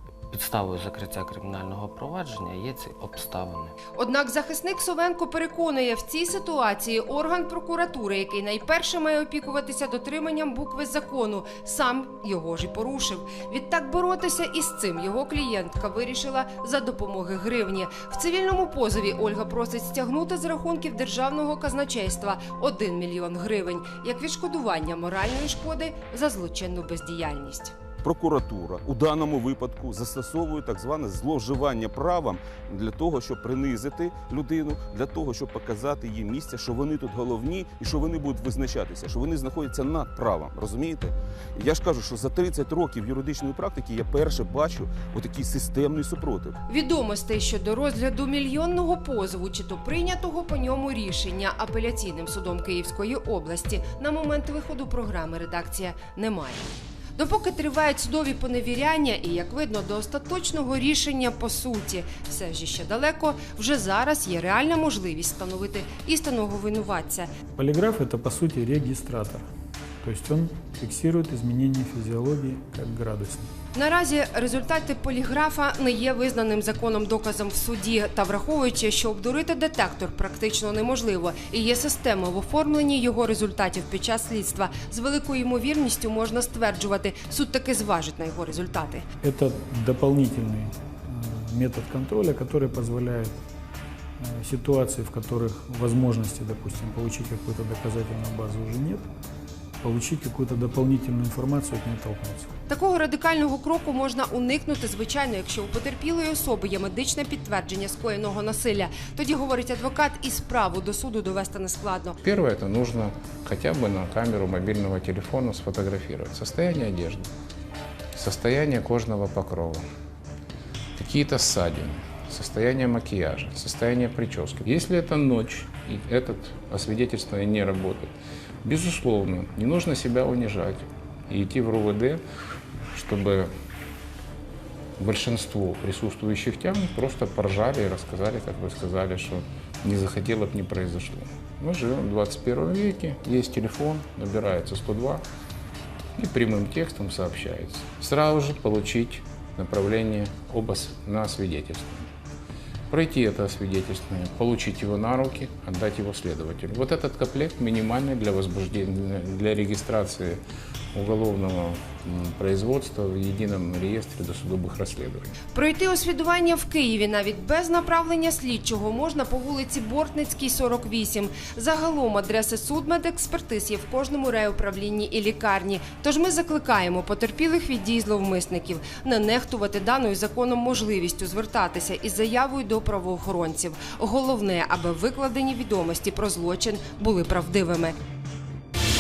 підставою закриття кримінального провадження є ці обставини. Однак захисник Совенко переконує, в цій ситуації орган прокуратури, який найперше має опікуватися дотриманням букви закону, сам його ж і порушив. Відтак боротися із цим його клієнтка вирішила за допомоги гривні. В цивільному позові Ольга просить стягнути з рахунків державного казначейства 1 мільйон гривень як відшкодування моральної шкоди за злочинну бездіяльність. Прокуратура у даному випадку застосовує так зване зловживання правом для того, щоб принизити людину, для того, щоб показати їй місце, що вони тут головні і що вони будуть визначатися, що вони знаходяться над правом. Розумієте? Я ж кажу, що за 30 років юридичної практики я перше бачу отакий системний супротив. Відомостей щодо розгляду мільйонного позову, чи то прийнятого по ньому рішення апеляційним судом Київської області на момент виходу програми редакція немає. Допоки тривають судові поневіряння, і як видно, до остаточного рішення по суті, все ж ще далеко. Вже зараз є реальна можливість встановити істинного винуватця. Поліграф це, по суті регістратор, тобто він фіксує змінення фізіології як градусник. Наразі результати поліграфа не є визнаним законом доказом в суді, та враховуючи, що обдурити детектор практично неможливо, і є система в оформленні його результатів під час слідства. З великою ймовірністю можна стверджувати, суд таки зважить на його результати. Це додатковий е, метод контролю, який дозволяє е, ситуації, в яких можливості допустимо отримати якусь доказательну базу вже немає, получить какую-то дополнительную информацию, не нее толкнуться. Такого радикального кроку можна уникнути, звичайно, якщо у потерпілої особи є медичне підтвердження скоєного насилля. Тоді говорить адвокат, і справу до суду довести нескладно. Перше, це потрібно хоча б на камеру мобільного телефону сфотографувати состояние одежды, состояние кожного покрова, какие-то состояние макияжа, состояние прически. Если это ночь, и этот освидетельствование не работает – безусловно, не нужно себя унижать и идти в РУВД, чтобы большинство присутствующих тем просто поржали и рассказали, как вы сказали, что не захотело бы, не произошло. Мы живем в 21 веке, есть телефон, набирается 102 и прямым текстом сообщается. Сразу же получить направление оба с- на свидетельство. пройти это освидетельствование, получить его на руки, отдать его следователю. Вот этот комплект минимальный для возбуждения, для регистрации уголовного производства в едином реестре досудебных расследований. Пройти освідування в Києві навіть без направлення слідчого можна по вулиці Бортницькій, 48. Загалом адреси судмедекспертиз є в кожному райуправлінні і лікарні. Тож ми закликаємо потерпілих від дій зловмисників не нехтувати даною законом можливістю звертатися із заявою до правоохоронців. Головне, аби викладені відомості про злочин були правдивими.